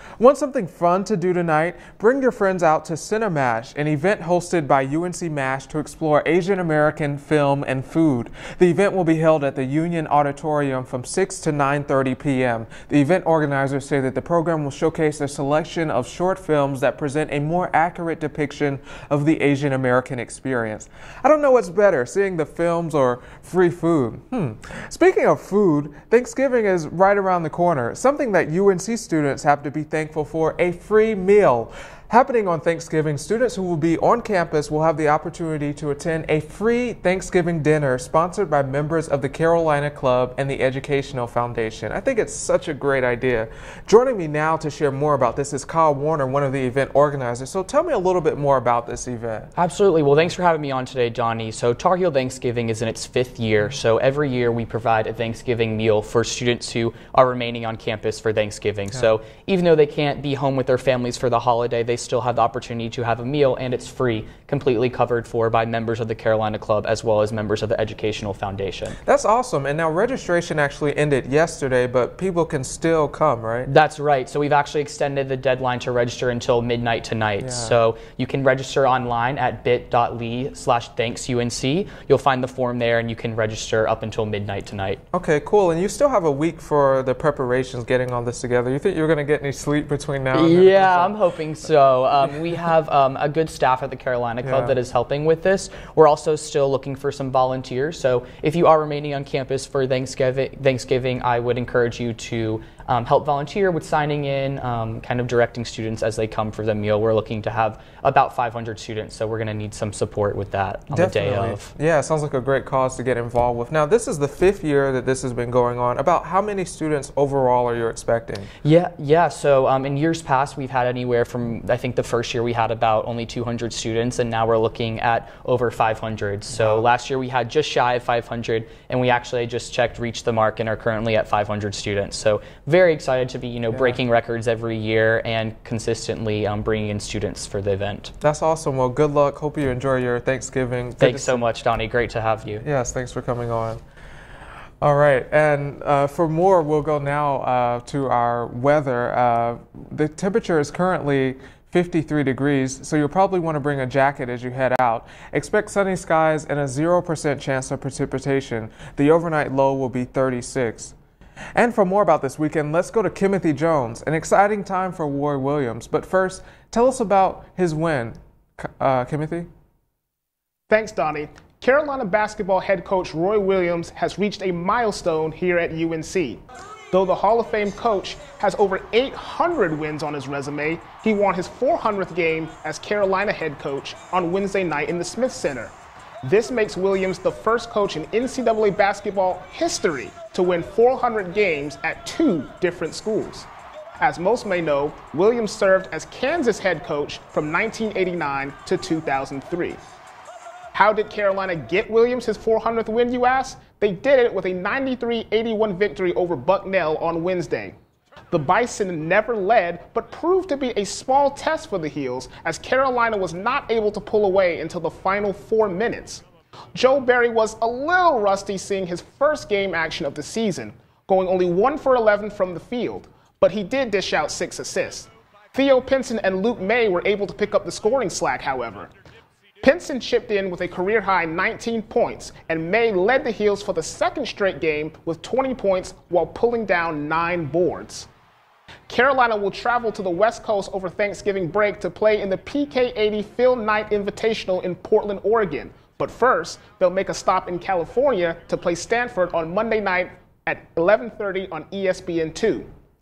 Want something fun to do tonight? Bring your friends out to CineMash, an event hosted by UNC MASH to explore Asian American film and food. The event will be held at the Union Auditorium from 6 to 9:30 p.m. The event organizers say that the program will showcase a selection of short films that present a more accurate depiction of the Asian American experience. I don't know what's better, seeing the films or free food. Hmm. Speaking of food, Thanksgiving is right around the corner, something that UNC students have to be thankful thankful for a free meal. Happening on Thanksgiving, students who will be on campus will have the opportunity to attend a free Thanksgiving dinner sponsored by members of the Carolina Club and the Educational Foundation. I think it's such a great idea. Joining me now to share more about this is Kyle Warner, one of the event organizers. So tell me a little bit more about this event. Absolutely. Well, thanks for having me on today, Donnie. So Tar Heel Thanksgiving is in its fifth year. So every year we provide a Thanksgiving meal for students who are remaining on campus for Thanksgiving. Yeah. So even though they can't be home with their families for the holiday, they still have the opportunity to have a meal, and it's free, completely covered for by members of the Carolina Club as well as members of the Educational Foundation. That's awesome. And now registration actually ended yesterday, but people can still come, right? That's right. So we've actually extended the deadline to register until midnight tonight. Yeah. So you can register online at bit.ly slash thanksunc. You'll find the form there, and you can register up until midnight tonight. Okay, cool. And you still have a week for the preparations, getting all this together. You think you're going to get any sleep between now and then? Yeah, I'm hoping so. Um, we have um, a good staff at the Carolina Club yeah. that is helping with this. We're also still looking for some volunteers. So if you are remaining on campus for Thanksgiving, Thanksgiving I would encourage you to um, help volunteer with signing in, um, kind of directing students as they come for the meal. We're looking to have about 500 students, so we're going to need some support with that on Definitely. the day of. Yeah, sounds like a great cause to get involved with. Now, this is the fifth year that this has been going on. About how many students overall are you expecting? Yeah, yeah. So um, in years past, we've had anywhere from I think the first year we had about only 200 students, and now we're looking at over 500. So wow. last year we had just shy of 500, and we actually just checked reached the mark and are currently at 500 students. So very very excited to be, you know, yeah. breaking records every year and consistently um, bringing in students for the event. That's awesome. Well, good luck. Hope you enjoy your Thanksgiving. Good Thanks so much, Donnie. Great to have you. Yes, thanks for coming on. All right, and uh, for more, we'll go now uh, to our weather. Uh, the temperature is currently 53 degrees, so you'll probably want to bring a jacket as you head out. Expect sunny skies and a 0% chance of precipitation. The overnight low will be 36. And for more about this weekend, let's go to Kimothy Jones. An exciting time for Roy Williams. But first, tell us about his win. Uh, Kimothy? Thanks, Donnie. Carolina basketball head coach Roy Williams has reached a milestone here at UNC. Though the Hall of Fame coach has over 800 wins on his resume, he won his 400th game as Carolina head coach on Wednesday night in the Smith Center. This makes Williams the first coach in NCAA basketball history to win 400 games at two different schools. As most may know, Williams served as Kansas head coach from 1989 to 2003. How did Carolina get Williams his 400th win, you ask? They did it with a 93 81 victory over Bucknell on Wednesday. The Bison never led, but proved to be a small test for the Heels as Carolina was not able to pull away until the final four minutes. Joel Berry was a little rusty seeing his first game action of the season, going only 1 for 11 from the field, but he did dish out six assists. Theo Pinson and Luke Maye were able to pick up the scoring slack, however. Pinson chipped in with a career high 19 points, and Maye led the Heels for the second straight game with 20 points while pulling down nine boards. Carolina will travel to the West Coast over Thanksgiving break to play in the PK80 Phil Knight Invitational in Portland, Oregon. But first, they'll make a stop in California to play Stanford on Monday night at 11:30 on ESPN2.